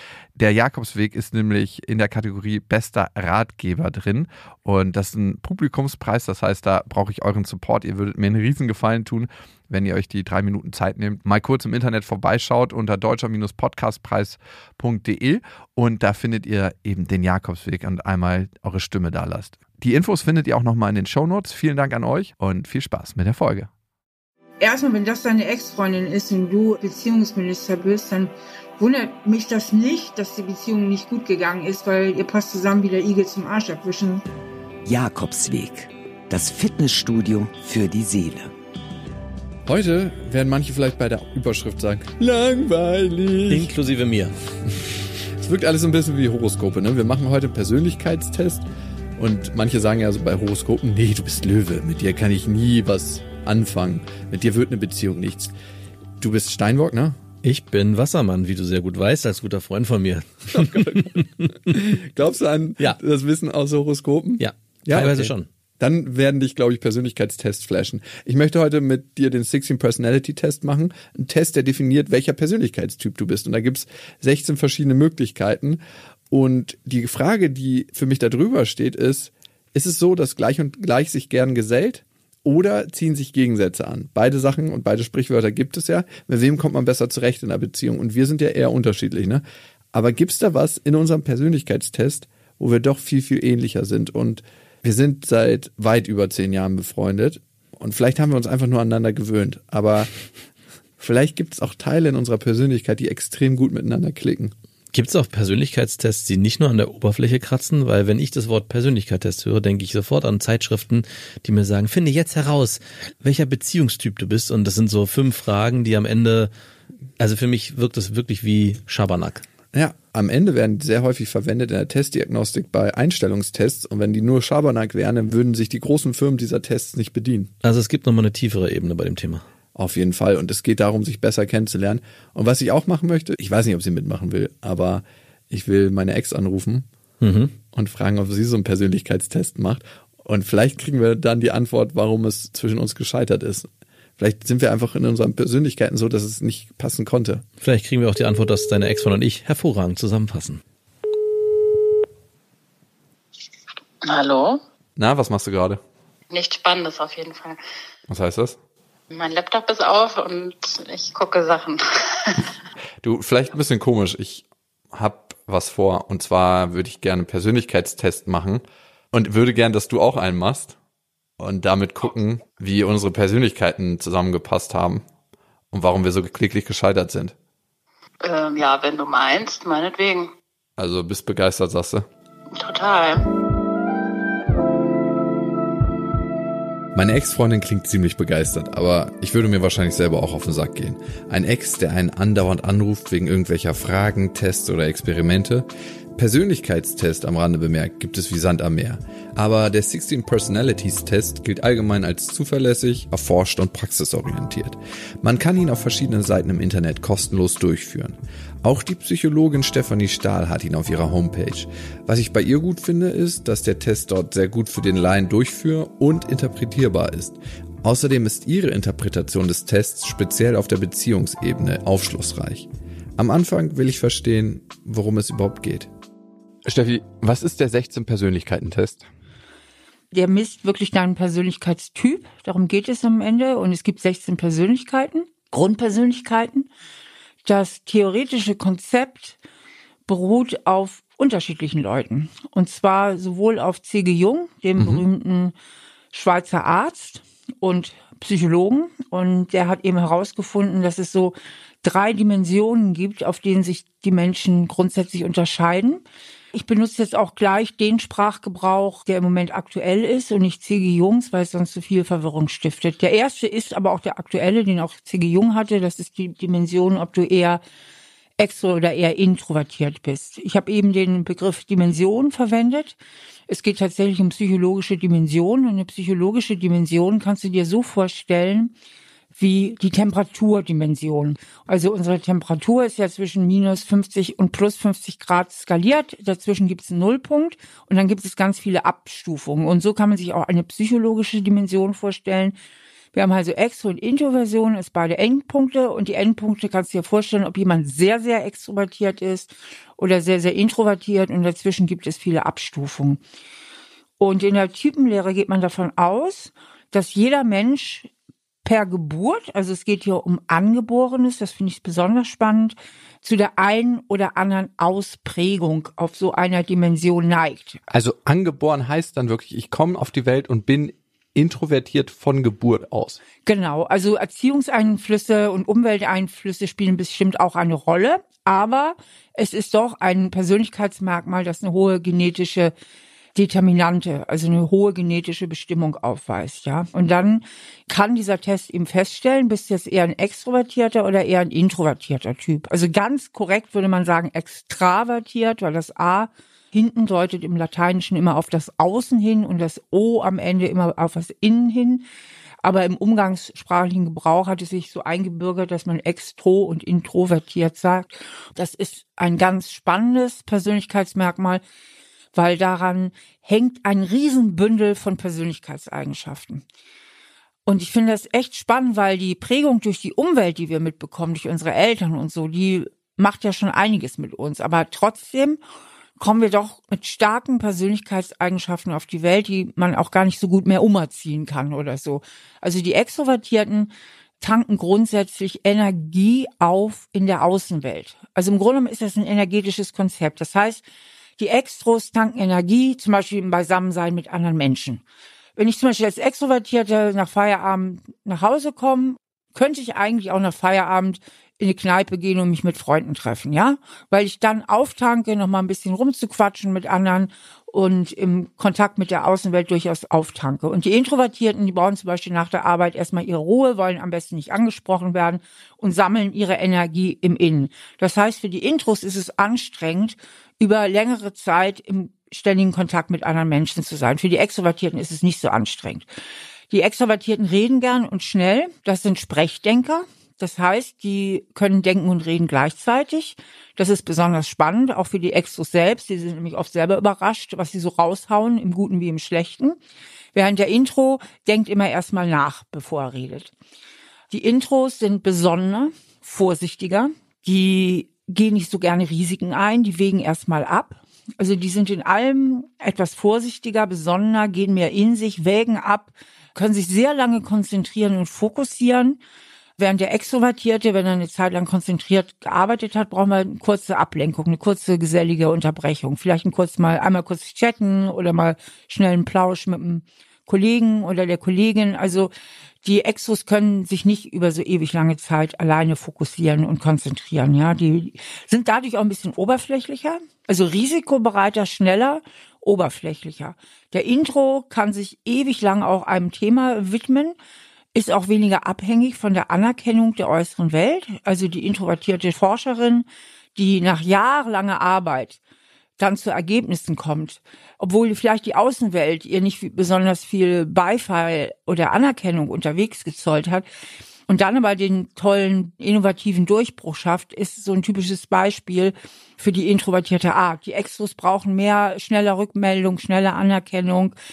Der Jakobsweg ist nämlich in der Kategorie bester Ratgeber drin. Und das ist ein Publikumspreis. Das heißt, da brauche ich euren Support. Ihr würdet mir einen Riesengefallen tun, wenn ihr euch die drei Minuten Zeit nehmt, mal kurz im Internet vorbeischaut unter deutscher-podcastpreis.de und da findet ihr eben den Jakobsweg und einmal eure Stimme da lasst. Die Infos findet ihr auch nochmal in den Shownotes. Vielen Dank an euch und viel Spaß mit der Folge. Erstmal, wenn das deine Ex-Freundin ist und du Beziehungsminister bist, dann wundert mich das nicht, dass die Beziehung nicht gut gegangen ist, weil ihr passt zusammen wie der Igel zum Arsch abwischen. Jakobsweg, das Fitnessstudio für die Seele. Heute werden manche vielleicht bei der Überschrift sagen, langweilig. Inklusive mir. Es wirkt alles so ein bisschen wie Horoskope. Ne? Wir machen heute einen Persönlichkeitstest und manche sagen ja so bei Horoskopen, nee, du bist Löwe, mit dir kann ich nie was anfangen. Mit dir wird eine Beziehung nichts. Du bist Steinbock, ne? Ich bin Wassermann, wie du sehr gut weißt, als guter Freund von mir. Glaubst du an Ja. das Wissen aus Horoskopen? Ja, Ja, teilweise okay. schon. Dann werden dich, glaube ich, Persönlichkeitstests flashen. Ich möchte heute mit dir den 16 Personality Test machen. Ein Test, der definiert, welcher Persönlichkeitstyp du bist. Und da gibt's 16 verschiedene Möglichkeiten. Und die Frage, die für mich da drüber steht, ist, ist es so, dass gleich und gleich sich gern gesellt? Oder ziehen sich Gegensätze an? Beide Sachen und beide Sprichwörter gibt es ja. Mit wem kommt man besser zurecht in einer Beziehung? Und wir sind ja eher unterschiedlich, ne? Aber gibt's da was in unserem Persönlichkeitstest, wo wir doch viel, viel ähnlicher sind? Und wir sind seit weit über zehn Jahren befreundet. Und vielleicht haben wir uns einfach nur aneinander gewöhnt. Aber vielleicht gibt es auch Teile in unserer Persönlichkeit, die extrem gut miteinander klicken. Gibt es auch Persönlichkeitstests, die nicht nur an der Oberfläche kratzen? Weil wenn ich das Wort Persönlichkeitstest höre, denke ich sofort an Zeitschriften, die mir sagen, finde jetzt heraus, welcher Beziehungstyp du bist. Und das sind so fünf Fragen, die am Ende, also für mich wirkt das wirklich wie Schabernack. Ja, am Ende werden die sehr häufig verwendet in der Testdiagnostik bei Einstellungstests. Und wenn die nur Schabernack wären, dann würden sich die großen Firmen dieser Tests nicht bedienen. Also es gibt nochmal eine tiefere Ebene bei dem Thema. Auf jeden Fall. Und es geht darum, sich besser kennenzulernen. Und was ich auch machen möchte, ich weiß nicht, ob sie mitmachen will, aber ich will meine Ex anrufen und fragen, ob sie so einen Persönlichkeitstest macht. Und vielleicht kriegen wir dann die Antwort, warum es zwischen uns gescheitert ist. Vielleicht sind wir einfach in unseren Persönlichkeiten so, dass es nicht passen konnte. Vielleicht kriegen wir auch die Antwort, dass deine Ex-Freundin und ich hervorragend zusammenpassen. Hallo? Na, was machst du gerade? Nichts Spannendes auf jeden Fall. Was heißt das? Mein Laptop ist auf und ich gucke Sachen. Du, vielleicht ein bisschen komisch. Ich hab was vor. Und zwar würde ich gerne einen Persönlichkeitstest machen und würde gern, dass du auch einen machst und damit gucken, wie unsere Persönlichkeiten zusammengepasst haben und warum wir so kläglich gescheitert sind. ähm, ja, wenn du meinst, meinetwegen. Also bist begeistert, sagst du? Total. Meine Ex-Freundin klingt ziemlich begeistert, aber ich würde mir wahrscheinlich selber auch auf den Sack gehen. Ein Ex, der einen andauernd anruft wegen irgendwelcher Fragen, Tests oder Experimente. Persönlichkeitstest am Rande bemerkt gibt es wie Sand am Meer. Aber der 16 Personalities Test gilt allgemein als zuverlässig, erforscht und praxisorientiert. Man kann ihn auf verschiedenen Seiten im Internet kostenlos durchführen. Auch die Psychologin Stefanie Stahl hat ihn auf ihrer Homepage. Was ich bei ihr gut finde, ist, dass der Test dort sehr gut für den Laien durchführ- und interpretierbar ist. Außerdem ist ihre Interpretation des Tests speziell auf der Beziehungsebene aufschlussreich. Am Anfang will ich verstehen, worum es überhaupt geht. Steffi, was ist der 16 Persönlichkeiten-Test? Der misst wirklich deinen Persönlichkeitstyp. Darum geht es am Ende. Und es gibt 16 Persönlichkeiten, Grundpersönlichkeiten. Das theoretische Konzept beruht auf unterschiedlichen Leuten. Und zwar sowohl auf C.G. Jung, dem berühmten Schweizer Arzt und Psychologen. Und der hat eben herausgefunden, dass es so drei Dimensionen gibt, auf denen sich die Menschen grundsätzlich unterscheiden. Ich benutze jetzt auch gleich den Sprachgebrauch, der im Moment aktuell ist und nicht C.G. Jungs, weil es sonst zu viel Verwirrung stiftet. Der erste ist aber auch der aktuelle, den auch C.G. Jung hatte. Das ist die Dimension, ob du eher extro oder eher introvertiert bist. Ich habe eben den Begriff Dimension verwendet. Es geht tatsächlich um psychologische Dimensionen. Und eine psychologische Dimension kannst du dir so vorstellen, wie die Temperaturdimension. Also unsere Temperatur ist ja zwischen minus 50 und plus 50 Grad skaliert. Dazwischen gibt es einen Nullpunkt und dann gibt es ganz viele Abstufungen. Und so kann man sich auch eine psychologische Dimension vorstellen. Wir haben also Extro- und Introversion als beide Endpunkte und die Endpunkte kannst du dir vorstellen, ob jemand sehr, sehr extrovertiert ist oder sehr, sehr introvertiert und dazwischen gibt es viele Abstufungen. Und in der Typenlehre geht man davon aus, dass jeder Mensch per Geburt, also es geht hier um Angeborenes, das finde ich besonders spannend, zu der einen oder anderen Ausprägung auf so einer Dimension neigt. Also angeboren heißt dann wirklich, ich komme auf die Welt und bin introvertiert von Geburt aus. Genau, also Erziehungseinflüsse und Umwelteinflüsse spielen bestimmt auch eine Rolle, aber es ist doch ein Persönlichkeitsmerkmal, das eine hohe genetische Determinante, also eine hohe genetische Bestimmung aufweist, ja. Und dann kann dieser Test eben feststellen, bist du jetzt eher ein extrovertierter oder eher ein introvertierter Typ. Also ganz korrekt würde man sagen extravertiert, weil das A hinten deutet im Lateinischen immer auf das Außen hin und das O am Ende immer auf das Innen hin. Aber im umgangssprachlichen Gebrauch hat es sich so eingebürgert, dass man extro und introvertiert sagt. Das ist ein ganz spannendes Persönlichkeitsmerkmal, weil daran hängt ein Riesenbündel von Persönlichkeitseigenschaften. Und ich finde das echt spannend, weil die Prägung durch die Umwelt, die wir mitbekommen, durch unsere Eltern und so, die macht ja schon einiges mit uns. Aber trotzdem kommen wir doch mit starken Persönlichkeitseigenschaften auf die Welt, die man auch gar nicht so gut mehr umerziehen kann oder so. Also die Extrovertierten tanken grundsätzlich Energie auf in der Außenwelt. Also im Grunde ist das ein energetisches Konzept. Das heißt, die Extros tanken Energie, zum Beispiel im Beisammensein mit anderen Menschen. Wenn ich zum Beispiel als Extrovertierte nach Feierabend nach Hause komme, könnte ich eigentlich auch nach Feierabend in eine Kneipe gehen und mich mit Freunden treffen, ja? Weil ich dann auftanke, noch mal ein bisschen rumzuquatschen mit anderen und im Kontakt mit der Außenwelt durchaus auftanke. Und die Introvertierten, die brauchen zum Beispiel nach der Arbeit erstmal ihre Ruhe, wollen am besten nicht angesprochen werden und sammeln ihre Energie im Innen. Das heißt, für die Intros ist es anstrengend, über längere Zeit im ständigen Kontakt mit anderen Menschen zu sein. Für die Extrovertierten ist es nicht so anstrengend. Die Extrovertierten reden gern und schnell. Das sind Sprechdenker. Das heißt, die können denken und reden gleichzeitig. Das ist besonders spannend, auch für die Extros selbst. Die sind nämlich oft selber überrascht, was sie so raushauen, im Guten wie im Schlechten. Während der Intro denkt immer erstmal nach, bevor er redet. Die Intros sind besonderer, vorsichtiger. Die gehen nicht so gerne Risiken ein, die wägen erstmal ab. Also die sind in allem etwas vorsichtiger, besonderer, gehen mehr in sich, wägen ab, können sich sehr lange konzentrieren und fokussieren Während der Extrovertierte, wenn er eine Zeit lang konzentriert gearbeitet hat, braucht man eine kurze Ablenkung, eine kurze gesellige Unterbrechung. Vielleicht ein kurz mal, einmal kurz chatten oder mal schnell einen Plausch mit einem Kollegen oder der Kollegin. Also die Exos können sich nicht über so ewig lange Zeit alleine fokussieren und konzentrieren. Ja, die sind dadurch auch ein bisschen oberflächlicher, also risikobereiter, schneller, oberflächlicher. Der Intro kann sich ewig lang auch einem Thema widmen ist auch weniger abhängig von der Anerkennung der äußeren Welt. Also die introvertierte Forscherin, die nach jahrelanger Arbeit dann zu Ergebnissen kommt, obwohl vielleicht die Außenwelt ihr nicht besonders viel Beifall oder Anerkennung unterwegs gezollt hat, und dann aber den tollen, innovativen Durchbruch schafft, ist so ein typisches Beispiel für die introvertierte Art. Die Extros brauchen mehr, schneller Rückmeldung, schneller Anerkennung